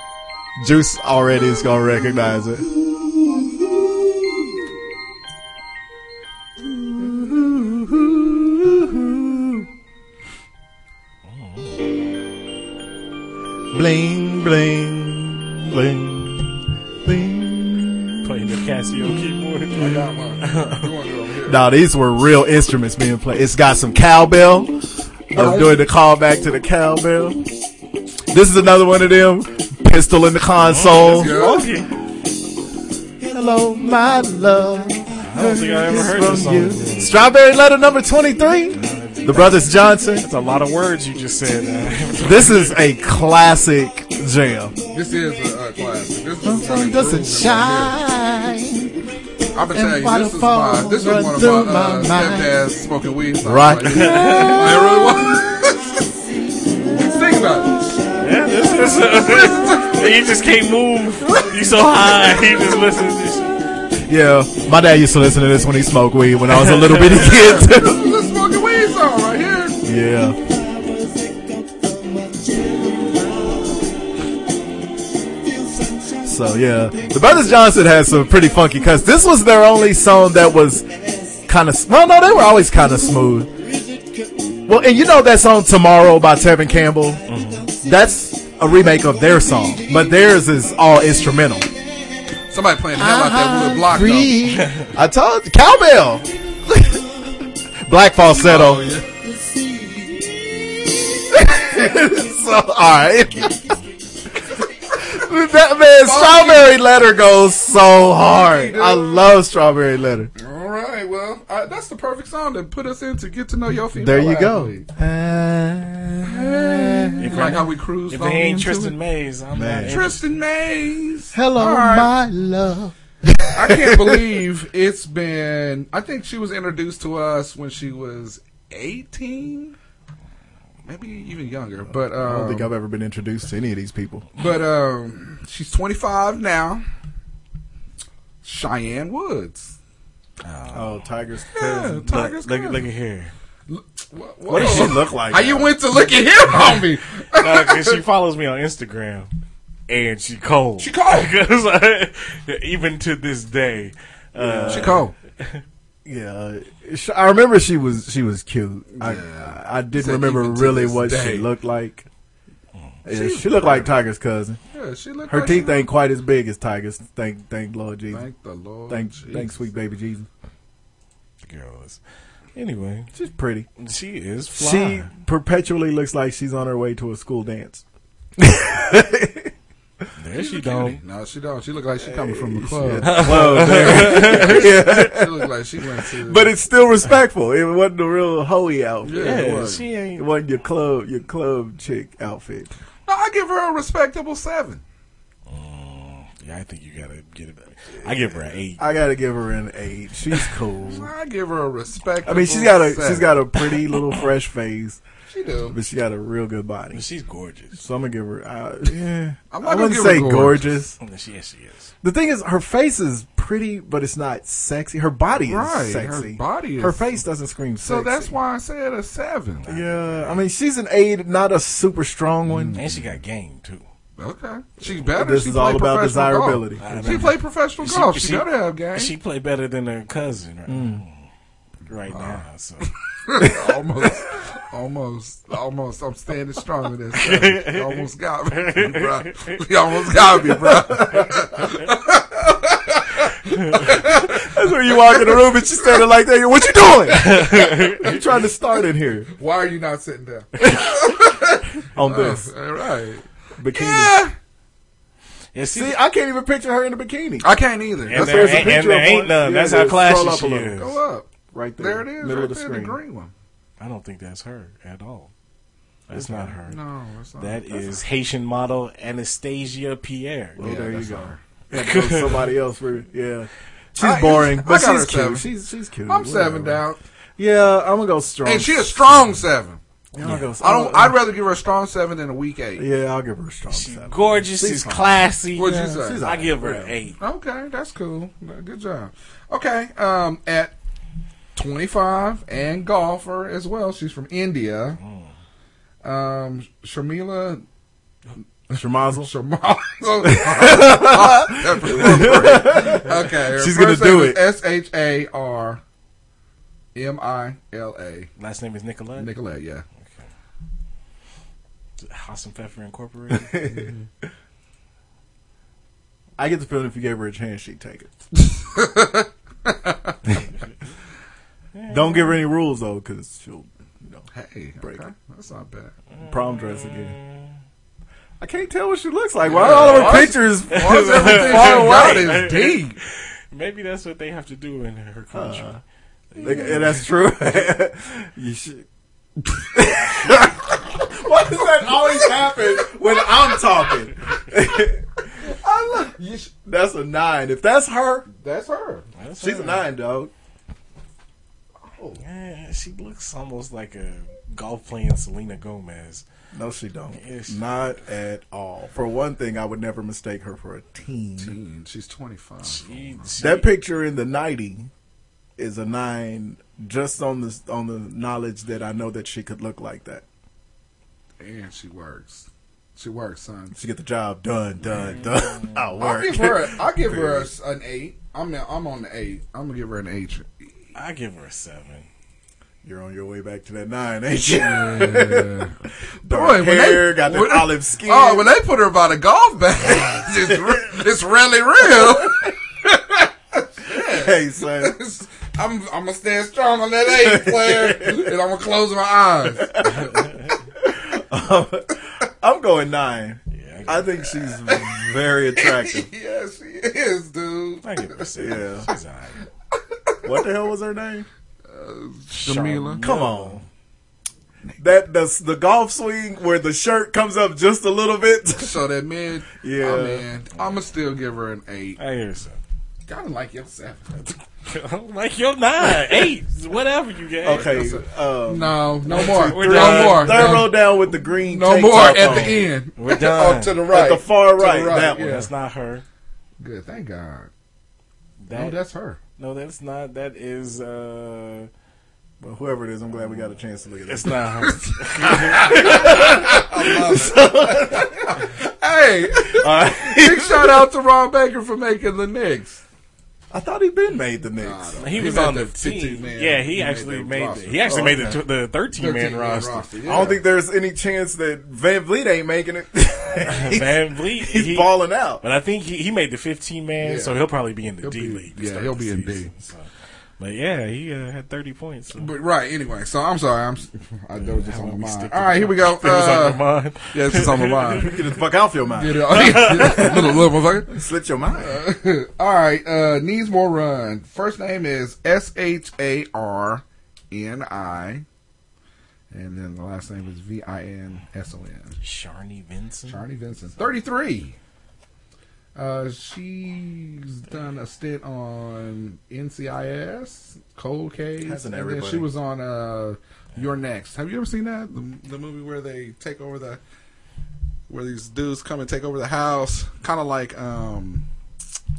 Juice already is gonna recognize it. Bling bling bling bling. shit." Playing the Casio keyboard. Got one. You want it over here. No, these were real instruments being played. It's got some cowbell. I'm doing the callback to the cowbell. This is another one of them. Pistol in the console. Good. Hello, my love. I don't think I ever heard this song. You. before. Strawberry letter number 23. The Brothers Johnson. It's a lot of words you just said. man. This is a classic jam. This is a, a classic. This is Sun doesn't shine. I'm gonna tell and while you, this the is my, phone this is one run of my, uh, through my mind. stepdad's smoking weed. songs. Right. Like, it really was. Think about it. yeah, this is. you just can't move. You so high. You just listen. To this. Yeah, my dad used to listen to this when he smoked weed when I was a little bitty kid, too. This is a smoking weed song right here. Yeah. So yeah, the Brothers Johnson had some pretty funky cuts. This was their only song that was kind of well, no, they were always kind of smooth. Well, and you know that song "Tomorrow" by Tevin Campbell. That's a remake of their song, but theirs is all instrumental. Somebody playing the hell out that wood block though. Uh-huh. I told you, cowbell, black falsetto. Oh, yeah. so, all right. that man, strawberry letter goes so hard. I love strawberry letter. All right, well, uh, that's the perfect song to put us in to get to know your female. There you go. athlete. Uh, If Like it- how we cruised. If it on ain't into Tristan it. Mays, I'm Man. not. Tristan. Tristan Mays. hello, All right. my love. I can't believe it's been. I think she was introduced to us when she was eighteen, maybe even younger. But um, I don't think I've ever been introduced to any of these people. But um, she's 25 now. Cheyenne Woods. Oh, Tiger's Yeah, Tiger's Look, look, cousin. look at here. Wha- What does she whoa. look like? How you went to look at him, homie? No, 'cause she follows me on Instagram, and she cold. She cold. 'Cause I- even to this day, uh, She cold. Yeah, sh- I remember she was she was cute. I I, I didn't Said remember even to really this what day. Mm. she looked like. Yeah, She she, was looked like Tiger's cousin. Yeah, she looked. Her like teeth she- ain't quite as big as Tiger's. Thank thank Lord Jesus. Thank Thank the Lord. thank, Jesus. sweet baby Jesus. girl is. Anyway, She's pretty. she is fly. She perpetually looks like she's on her way to a school dance. there she Cutie. don't. No, she don't. She look like she coming from the Yeah, club. whoa, there. Yeah. she look like she went to. But it's still respectful. It wasn't a real hoey outfit. Yeah, it Yeah, was. she It ain't. wasn't your club your club chick outfit. no, I give her a respectable seven. Yeah, I think you gotta get it. I give her an eight. I gotta give her an eight. She's cool. I give her a respectable. I mean, she's got a seven. she's got a pretty little fresh face, She do. but she got a real good body. She's gorgeous. So I'm gonna give her. Uh, yeah, I'm I not gonna wouldn't give her say gorgeous. gorgeous. She, yes, she is. The thing is, her face is pretty, but it's not sexy. Her body is Right, her sexy. body is- Her face doesn't scream. So sexy. that's why I said a seven. Yeah, I mean, she's an eight, not a super strong one. And she got game too. Okay, she's better. This Mm. she is play all about professional desirability. golf. She played professional golf. She, better have game. She play better than her cousin right, right now. Mm. So almost, almost, almost. I'm standing strong with this. You almost got me, bro. You almost got me, bro. That's when you walk in the room and she's standing like that. What you doing? you trying to start in here Why are you not sitting down? on Oh, this all right. bikini? Yeah, yeah, see, See, I can't even picture her in a bikini. I can't either. and That's there, there's a ain't, and picture there of ain't one. none. Yeah, That's yeah, how scroll classy up a she little. is. go up. Right there, There it is. middle right of the there, screen. the green one. I don't think that's her at all. That's not her. No, it's not. That That's is Haitian model Anastasia Pierre. Well, Yeah, oh, there you that's go. her. And go somebody else for yeah. She's I- boring, I but got she's her cute. seven. She's she's cute. not- I'm seven Whatever. Oh, down, Yeah, I'm gonna go strong. and she a strong seven. Yeah, I'll go, I don't. I'd rather give her a strong seven than a weak eight. Oh, yeah, I'll give her a strong She's seven. gorgeous. She's, fine. classy. What'd you Yeah, say? she's I give her an eight. Okay, that's cool. Uh, Good job. Okay, um, at 25 and golfer as well. She's from India. Mm. Um, Shamila Shemazel. Shamal. okay, She's gonna do it. S H A R M I L A Last name is Nicolette. Nicolette. Yeah, House and Pfeffer Incorporated. I get the feeling if you gave her a chance, she'd take it. don't give her any rules though, because she'll you know hey, Break okay. it. that's not bad. prom dress again. I can't tell what she looks like. Why are all of her Why- pictures Why is everything far she got away? is deep? Maybe that's what they have to do in her country. Like, yeah, that's true. you should. Why does that always happen when I'm talking? I love- you sh- that's a nine. If that's her, That's her. That's she's her. a nine, dog. Yeah, eh, she looks almost like a golf playing Selena Gomez. No, she don't. Yes. Not at all. For one thing, I would never mistake her for a teen. She's 25. She, she, That picture in the ninety is a nine, just on the on the knowledge that I know that she could look like that. And she works. She works, son. She get the job done, done, done. I'll work. I'll give her. A, I'll give her a, an eight. I'm. A, I'm on the eight. I'm gonna give her an eight. I give her a seven. You're on your way back to that nine, ain't you? Boy, Dark when they- hair, got the when- olive skin. Oh, when they put her by the golf bag, it's, re- it's really real. hey, son. It's- I'm. I'm gonna stand strong on that eight player, and I'm gonna close my eyes. I'm going nine. Yeah, I I think she's very attractive. yes, he is, dude. I give her a six. Yeah. She's all right. What the hell was her name? Jamila. Come on. That the the golf swing where the shirt comes up just a little bit. So that mid, Yeah. yeah, man, I'ma still give her an eight. I hear so. Gotta like your seven. like you're nine, eight, whatever you get. Okay, um, No, no more, We're no done. more, third no, row down with the green. no tank more top at on. the end. We're done. Up to the right, At the far To the right, that one. yeah. That's not her. Good, thank God. That, oh, that's her. no, that's not. That is. uh But whoever it is, I'm glad we got a chance to look at it. It's not her. Hey, big shout out to Ron Baker for making the Knicks. I thought he'd been made the Knicks. He He was made on the the team. 15 man. Yeah, he, He made actually the made. The, roster. he actually Oh, made okay. the, tw- the thirteen man 13-man roster. yeah. I don't think there's any chance that Van Vliet ain't making it. he's, Van Vliet, he's he- balling out. But I think he, he made the 15 man, Yeah. so he'll probably be in the He'll D be- league. to yeah, start he'll the be in D. season, so. But yeah, he uh, had 30 points. So. But right, anyway. So I'm sorry. I'm. s- I that was just on we my stick mind. to All right, here we go. That was on Uh, your mind. yeah, it's just on my mind. Get the fuck off your mind. Get it out. little little motherfucker. Slit your mind. All right, uh, needs more run. First name is S H A R N I, and then the last name is V I N S O N. Sharni Vincent. Charlie Vincent, thirty-three. Uh, she's done a stint on NCIS, Cold Case, Hasn't and then everybody? she was on uh, Your Next. Have you ever seen that? The, the movie where they take over the, where these dudes come and take over the house, kind of like um.